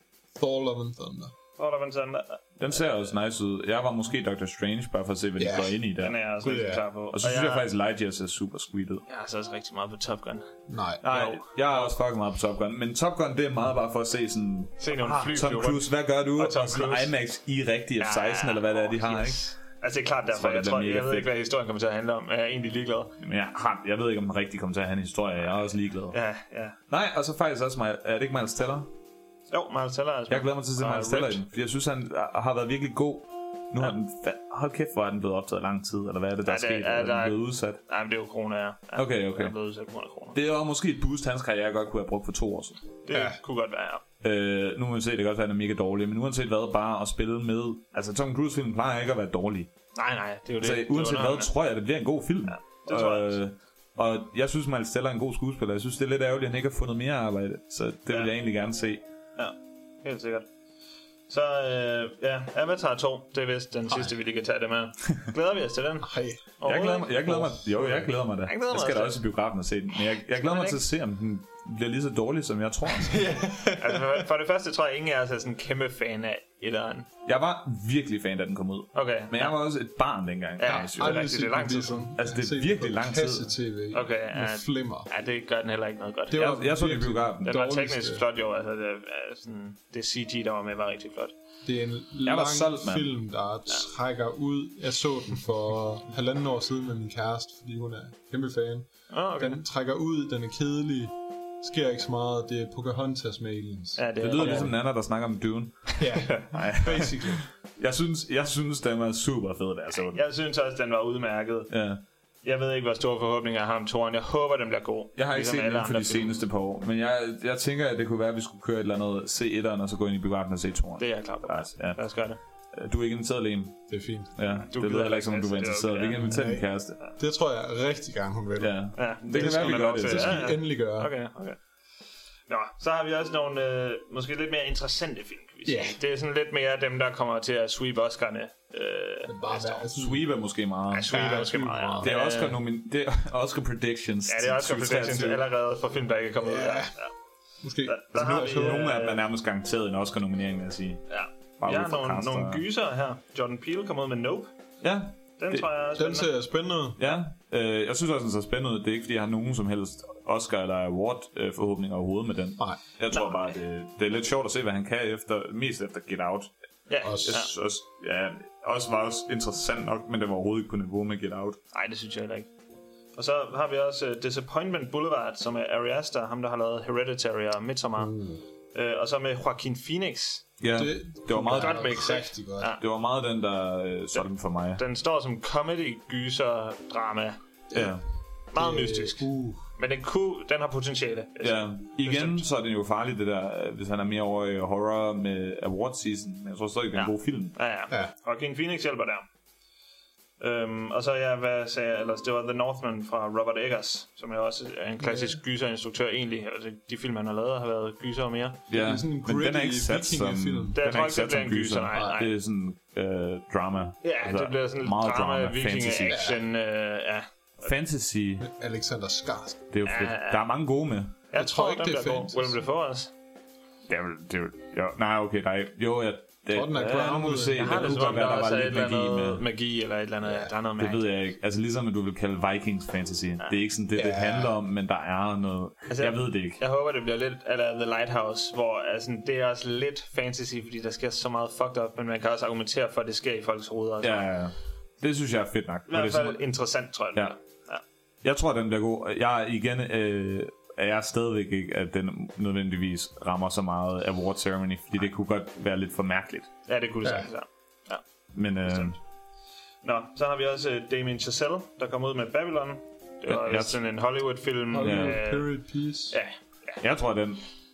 Thor Love and Thunder. Hvor der man sådan, Den ser også nice ud. Jeg var måske Dr. Strange, bare for at se, hvad de Ja. går ind i der. den er jeg også Gud, rigtig ja. klar på. Og så synes jeg faktisk, Lightyear ser super sweet ud. Jeg er altså også rigtig meget på Top Gun. Nej. Nej, jeg er også fucking meget på Top Gun. Men Top Gun, det er meget bare for at se sådan... Se nogle fly flyve Ah, Tom rundt. Cruise, hvad gør du? Og Og Tom Tom sådan Cruise. IMAX i rigtig F-16, Ja, eller hvad det er, de har, yes. ikke? Altså, det er klart derfor. tror, det Jeg, bliver tror, jeg mega ved fedt. ikke, hvad historien kommer til at handle om. Jeg er egentlig ligeglad. Men jeg, har, jeg ved ikke, om den rigtig kommer til at have en historie. Jeg er også ligeglad. Ja. Ja, ja. Nej, og så faktisk også mig. Er det ikke Miles Teller? Jo, Miles Teller er altså Jeg glæder mig til at se Og Miles Teller i Rip. den, fordi jeg synes, han øh, har været virkelig god. Nu har den... fa- Hold kæft, hvor er den blevet optaget lang tid, eller hvad er det, der er Ja, det- sket? ja, Er der den er- blevet udsat? Nej, men det er jo corona, ja. ja Okay, okay. Jeg er blevet udsat på grund af corona. Det, Det var måske et boost, hans karriere godt kunne have brugt for to år siden. det ja. Ja. kunne godt være, ja. Øh, nu uanset, det kan godt være, at han er mega dårlig, men uanset hvad, bare at spille med... Altså, Tom Cruise-film plejer ikke at være dårlig. Nej, nej, det er jo det. Så det er uanset hvad, underholdende. tror jeg, at det bliver en god film. Ja, det tror jeg også. og jeg synes, Miles Teller er en god skuespiller. Jeg synes, det er lidt ærgerligt, at han ikke har fundet mere arbejde. Så det ja. Ja. vil jeg egentlig gerne se. Ja, helt sikkert. Så øh, ja, Avatar 2, det er vist den sidste, vi lige kan tage det med. Glæder vi os til den? Hej. Jeg glæder, mig, jeg glæder mig, jo, jeg glæder mig da. Jeg, glæder mig skal da også. også i biografen og se den. Men jeg, jeg glæder man mig til ikke? at se, om den bliver lige så dårlig, som jeg tror. altså, for, for det første tror jeg, ingen af os er sådan en kæmpe fan af etteren. Jeg var virkelig fan, da den kom ud. Okay. Men jeg var også et barn dengang. Ja. Jeg var syv. Ej, rigtigt, det er lang tid ligesom. siden. Altså, det er virkelig lang tid. tv Okay, med ja. flimmer. Ja, det gør den heller ikke noget godt. Det Jeg, jeg så den i virkelig- biografen. Den var dårligste- teknisk flot jo, altså det, er Mm. sådan, det CG, der var med, var rigtig flot. Det er en Jeg var lang solgt, mand. film, der trækker ud. Jeg så den for halvanden år siden med min kæreste, fordi hun er kæmpe fan. Ah, Åh, okay. Den trækker ud, den er kedelig, sker ikke så meget. Det er Pocahontas med aliens. Ja, det, Det lyder ligesom Nana, der snakker om Dune. ja. Nej. basically. Jeg synes, jeg synes, den var super fed, da jeg så den. Jeg synes også, den var udmærket. Ja. Jeg ved ikke, hvor store forhåbninger jeg har om toren. Jeg håber, den bliver god. Jeg har ikke set den Ligesom alle inden for andre de film. seneste par år, men jeg, jeg tænker, at det kunne være, at vi skulle køre et eller andet, se etteren, og så gå ind i biografen og se toeren. Det er jeg klar på. Lars, Ah, ja. Lad os gøre det. Du er ikke inviteret alene. Det er fint. Ja, du det lyder gider heller ikke, som om ikke, du altså, var det er interesseret. okay, Vi kan ja. invitere din kæreste. Det tror jeg rigtig gerne, hun vil. Ja. Ja, Det skal kan være, vi man gør nok det. til. Det skal Ja, Vi ja. endelig gøre. Okay, okay. Nå, så har vi også nogle øh, måske lidt mere interessante film. kan vi sige. Ja. Det er sådan lidt mere dem, der kommer til at sweep Oscar'erne. Øh, Bare være sådan- Sweep er måske meget. ja, sweep er måske sweep meget. meget. Det er Men, Oscar, øh, nomin- det er Oscar Predictions. Ja, det er Oscar Predictions 2023. allerede for film, der ikke er kommet ud. Ja, ja. Måske. Der, der har vi, øh, Nogle af dem er nærmest garanteret en Oscar-nominering, vil jeg sige. Ja. Bare Jeg ud har fra nogle, caster. nogle gyser her. Jordan Peele kom ud med Nope. Ja, Den Det- tror jeg er Den spændende. ser spændende ud. ja. Øh, jeg synes også, den ser spændende ud. Det er ikke, fordi jeg har nogen som helst Oscar- eller Award-forhåbninger overhovedet med den. Nej. Jeg tror bare, det, det er lidt sjovt at se, hvad han kan efter, mest efter Get Out. Ja. Også. Jeg synes også, ja, også var også interessant nok, men det var overhovedet ikke på niveau med Get Out. Nej, det synes jeg heller ikke. Og så har vi også uh, Disappointment Boulevard, som er Ari Aster, ham der har lavet Hereditary og Midsommar. Mm. Uh, og så med Joaquin Phoenix. Ja, Det- det, det var meget Godt mix, ikke? Rigtig godt. Ja. det var meget den, der øh, solgte den for mig. Den står som comedy, gyser, drama. Ja. Meget øh, mystisk. Uh, Men den, kunne, den har potentiale. ja. Igen, så er det jo farligt, det der, øh, hvis han er mere over i horror med award season. Men jeg tror stadig, det er en Ja. god film. Ja, ja. Ja. ja. Joaquin Phoenix hjælper der. Øhm, og så, ja, hvad sagde jeg ellers? Det var The Northman fra Robert Eggers, som jo også er en klassisk yeah. gyserinstruktør egentlig. Altså, de film, han har lavet, har været gyser og mere. Ja, er sådan en men den er gritty ikke sat som, vikingefilm. den tror er ikke, ikke sat det bliver en som gyser, gyser. nej, nej. Det er sådan øh, drama. Ja, altså, det bliver sådan lidt meget drama, drama fantasy. viking action. Øh, ja. Fantasy, Alexander Skarsgård. det er jo fedt. Der er mange gode med. Jeg tror tror ikke, ikke, den det er bliver god. fantasy. William Dafoe også. Det er, vel- det er, vel- jo, nej, okay, nej. Jo, jeg, det, Tror, den er ja, nu må grounded. vi se. Jeg Jeg har det det kunne som om, godt være, der der var også er et lidt eller magi med. andet magi eller et eller andet. Ja, der er noget Det magi. ved jeg ikke. Altså ligesom at du vil kalde Vikings fantasy. Ja. Det er ikke sådan det, det handler om, men der er noget... Altså, Altså, jeg ved det ikke. Jeg håber, det bliver lidt eller The Lighthouse, hvor altså, det er også lidt fantasy, fordi der sker så meget fucked up, men man kan også argumentere for, at det sker i folks hoveder. og sådan. Ja, ja, ja. Det synes jeg er fedt nok. I Men det er hvert sådan, fald interessant, tror jeg. den Ja. er. ja. jeg tror, den bliver god. Jeg er igen... Øh, er jeg stadigvæk ikke, at den nødvendigvis rammer så meget award ceremony, fordi det kunne godt være lidt for mærkeligt. Ja, det kunne det Ja. ja. sagtens være. Men øh, Nå, så har vi også øh, Damien Chazelle, der kom ud med Babylon. Det var Ja, jeg- ja, sådan en Hollywood-film. Hollywood øh, period piece. ja. jeg tror, den...